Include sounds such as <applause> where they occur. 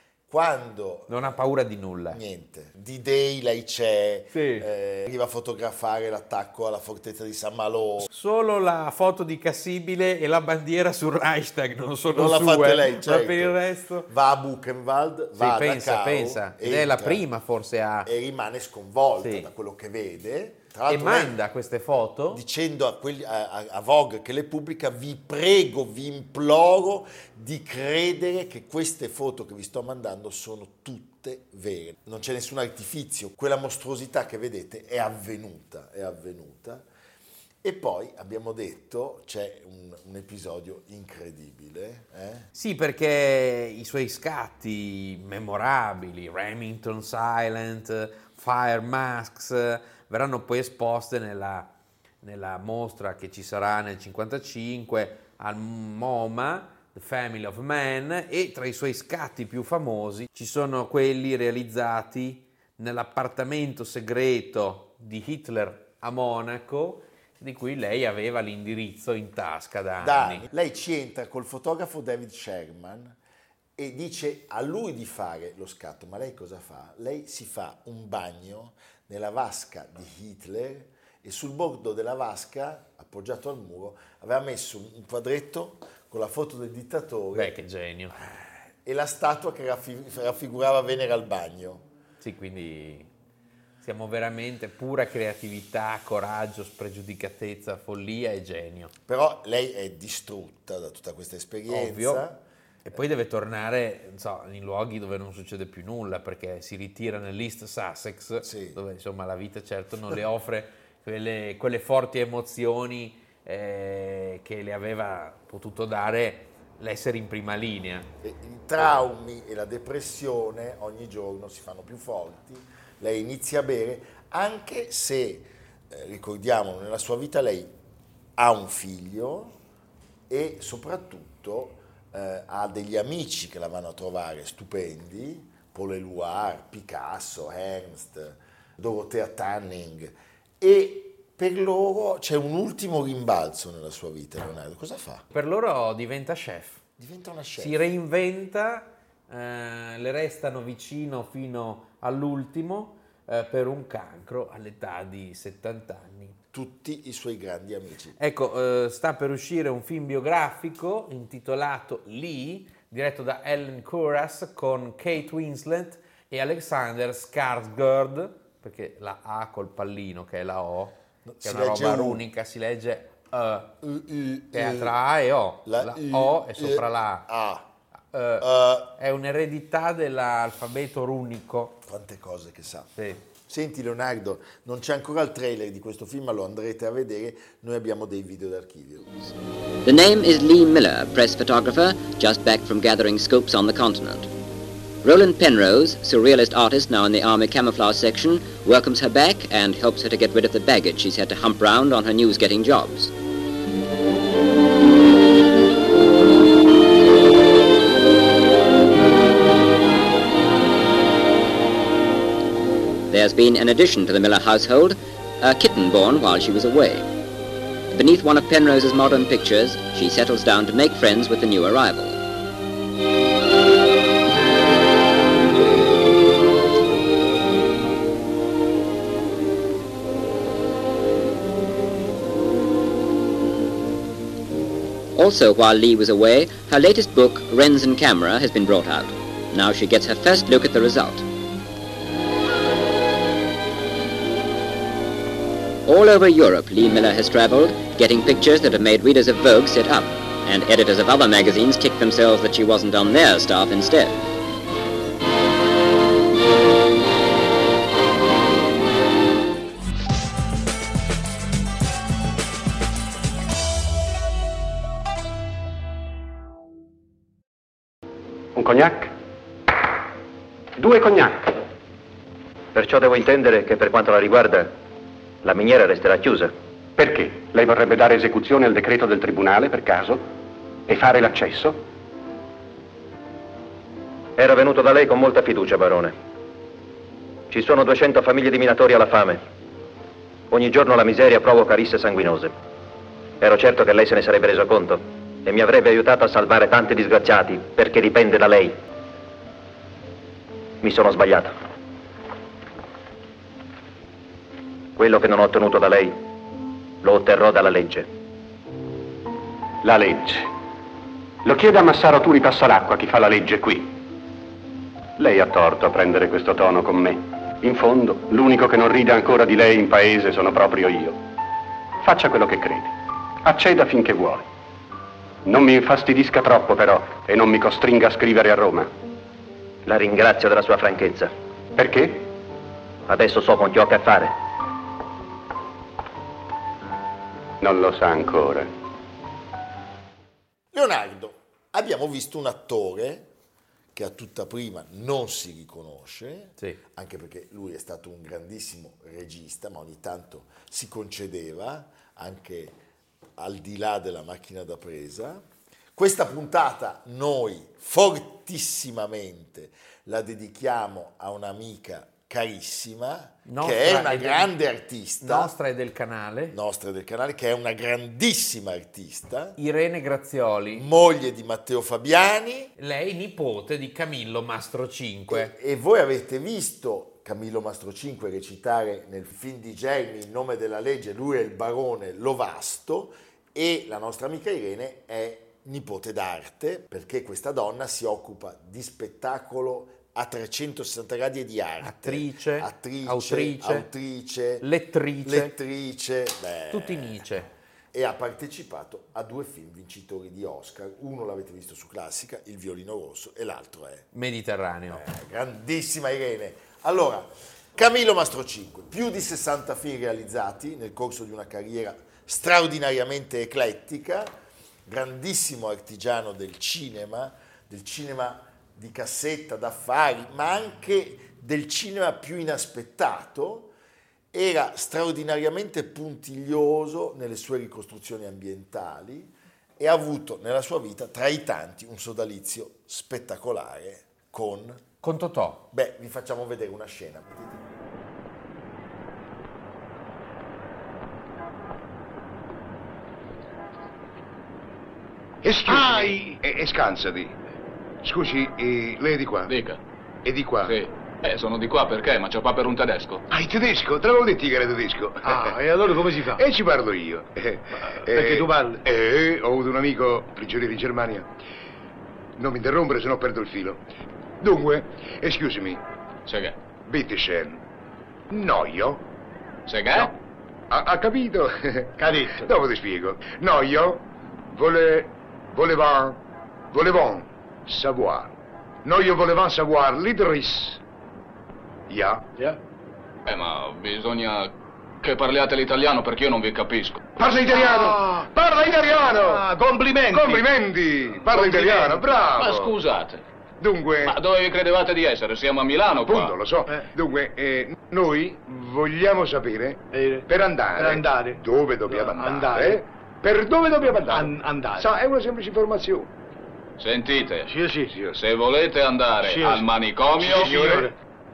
Quando non ha paura di nulla Niente, D-Day lei c'è, Sì. eh, arriva a fotografare l'attacco alla fortezza di San Malo, Solo la foto di Cassibile e la bandiera sul Reichstag non sono non l'ha sue, fatta lei, ma certo. per il resto... Va a Buchenwald, Sì, va a pensa, Dachau, pensa. Ed è entra la prima forse a... E rimane sconvolta Sì. da quello che vede. Tra e l'altro lei- manda queste foto. dicendo a, quelli- a- a- a Vogue che le pubblica, vi prego, vi imploro di credere che queste foto che vi sto mandando sono tutte vere. Non c'è nessun artifizio, quella mostruosità che vedete è avvenuta, è avvenuta. E poi abbiamo detto, c'è un, un episodio incredibile. eh? Sì, perché i suoi scatti memorabili, Remington Silent, Fire Masks, eh, verranno poi esposte nella, nella mostra che ci sarà nel 55 al MoMA, The Family of Man, e tra i suoi scatti più famosi ci sono quelli realizzati nell'appartamento segreto di Hitler a Monaco, di cui lei aveva l'indirizzo in tasca da anni. Da anni. Lei ci entra col fotografo David Sherman e dice a lui di fare lo scatto, ma lei cosa fa? Lei si fa un bagno nella vasca di Hitler e sul bordo della vasca, appoggiato al muro, aveva messo un quadretto con la foto del dittatore Beh, che genio. e la statua che raffi- raffigurava Venere al bagno. Sì, quindi siamo veramente pura creatività, coraggio, spregiudicatezza, follia e genio. Però lei è distrutta da tutta questa esperienza. Ovvio. E poi deve tornare non so, in luoghi dove non succede più nulla perché si ritira nell'East Sussex, Sì. dove insomma la vita certo non le offre quelle, quelle forti emozioni eh, che le aveva potuto dare l'essere in prima linea. E I traumi e la depressione ogni giorno si fanno più forti, lei inizia a bere, anche se, eh, ricordiamo, nella sua vita lei ha un figlio e soprattutto eh, ha degli amici che la vanno a trovare, stupendi, Paul Eluard, Picasso, Ernst, Dorothea Tanning e per loro c'è un ultimo rimbalzo nella sua vita, Leonardo. Cosa fa? Per loro diventa chef. Diventa una scelta. si reinventa, eh, le restano vicino fino all'ultimo eh, per un cancro all'età di 70 anni. tutti i suoi grandi amici. Ecco, eh, sta per uscire un film biografico intitolato Lee, diretto da Ellen Kuras con Kate Winslet e Alexander Skarsgård, perché la A col pallino che è la O, No, che è si una legge roba U. runica, si legge E, che è Teatra tra A e O, la, O è sopra la A. Eh, Ah. È un'eredità dell'alfabeto runico. Quante cose che sa. Sì. Senti Leonardo, non c'è ancora il trailer di questo film, ma lo andrete a vedere, noi abbiamo dei video d'archivio. The name is Lee Miller, press photographer, just back from gathering scopes on the continent. Roland Penrose, surrealist artist now in the Army camouflage section, welcomes her back and helps her to get rid of the baggage she's had to hump round on her news-getting jobs. There's been an addition to the Miller household, a kitten born while she was away. Beneath one of Penrose's modern pictures, she settles down to make friends with the new arrival. Also, while Lee was away, her latest book, Ren's in Camera, has been brought out. Now she gets her first look at the result. All over Europe, Lee Miller has traveled, getting pictures that have made readers of Vogue sit up, and editors of other magazines kick themselves that she wasn't on their staff instead. Un cognac? Due cognac. Perciò devo intendere che per quanto la riguarda, la miniera resterà chiusa. Perché? Lei vorrebbe dare esecuzione al decreto del tribunale, per caso? E fare l'accesso? Ero venuto da lei con molta fiducia, barone. Ci sono 200 famiglie di minatori alla fame. Ogni giorno la miseria provoca risse sanguinose. Ero certo che lei se ne sarebbe reso conto e mi avrebbe aiutato a salvare tanti disgraziati perché dipende da lei. Mi sono sbagliato. Quello che non ho ottenuto da lei lo otterrò dalla legge. La legge. Lo chiede a Massaro Turi Passaracqua chi fa la legge qui. Lei ha torto a prendere questo tono con me. In fondo, l'unico che non ride ancora di lei in paese sono proprio io. Faccia quello che crede. Acceda finché vuole. Non mi infastidisca troppo, però, e non mi costringa a scrivere a Roma. La ringrazio della sua franchezza. Perché? Adesso so con chi ho a che fare. Non lo sa ancora. Leonardo, abbiamo visto un attore che a tutta prima non si riconosce, Sì. anche perché lui è stato un grandissimo regista, ma ogni tanto si concedeva anche al di là della macchina da presa. Questa puntata noi fortissimamente la dedichiamo a un'amica carissima, Nostra che è una e del- grande artista, Nostra e del canale. nostra del canale, che è una grandissima artista, Irene Grazioli. moglie di Matteo Fabiani. Lei nipote di Camillo Mastro 5. E, e voi avete visto Camillo Mastro 5 recitare nel film di Germi in nome della legge, lui è il barone Lovasto e la nostra amica Irene è nipote d'arte perché questa donna si occupa di spettacolo a 360 gradi e di arte. Attrice, Attrice, autrice, autrice, lettrice. lettrice, beh. Tutti Nice. E ha partecipato a due film vincitori di Oscar, uno l'avete visto su Classica, Il violino rosso, e l'altro è Mediterraneo. eh, grandissima Irene. Allora, Camillo Mastro 5, più di 60 film realizzati nel corso di una carriera straordinariamente eclettica, grandissimo artigiano del cinema, del cinema di cassetta, d'affari, ma anche del cinema più inaspettato, era straordinariamente puntiglioso nelle sue ricostruzioni ambientali e ha avuto nella sua vita, tra i tanti, un sodalizio spettacolare con... Con Totò. Beh, vi facciamo vedere una scena. Escusami. E, e scansati. Scusi, e lei è di qua? Dica. E di qua? Sì. Eh, sono di qua perché? Ma c'ho qua per un tedesco. Ah, in tedesco? Te l'avevo detto che era tedesco. Ah, e allora come si fa? E ci parlo io. Eh, perché eh, tu parli? Eh, ho avuto un amico prigioniero in Germania. Non mi interrompere, sennò perdo il filo. Dunque, excuse me, Seghe. bitte schön. Noio? Seghe? No. Eh? Ha, ha <laughs> capito? Capito. Dopo ti spiego. Noio vole, voleva, volevon savoir. Noio volevon savoir l'Idris. Ja. Eh, ma bisogna che parliate l'italiano perché io non vi capisco. Parla italiano! Ah. Parla italiano! Ah, complimenti. Complimenti! Parla italiano, bravo! Ma scusate. Dunque, Ma dove vi credevate di essere? Siamo a Milano qua. appunto, lo so. Eh. Dunque, eh, noi vogliamo sapere Eh, per andare. Per andare. Dove dobbiamo No, andare? andare. Per dove dobbiamo andare? An- andare. Sa, è una semplice informazione. Sentite, Sì, sì, sì. se volete andare Sì, al sì. manicomio, Sì, signore.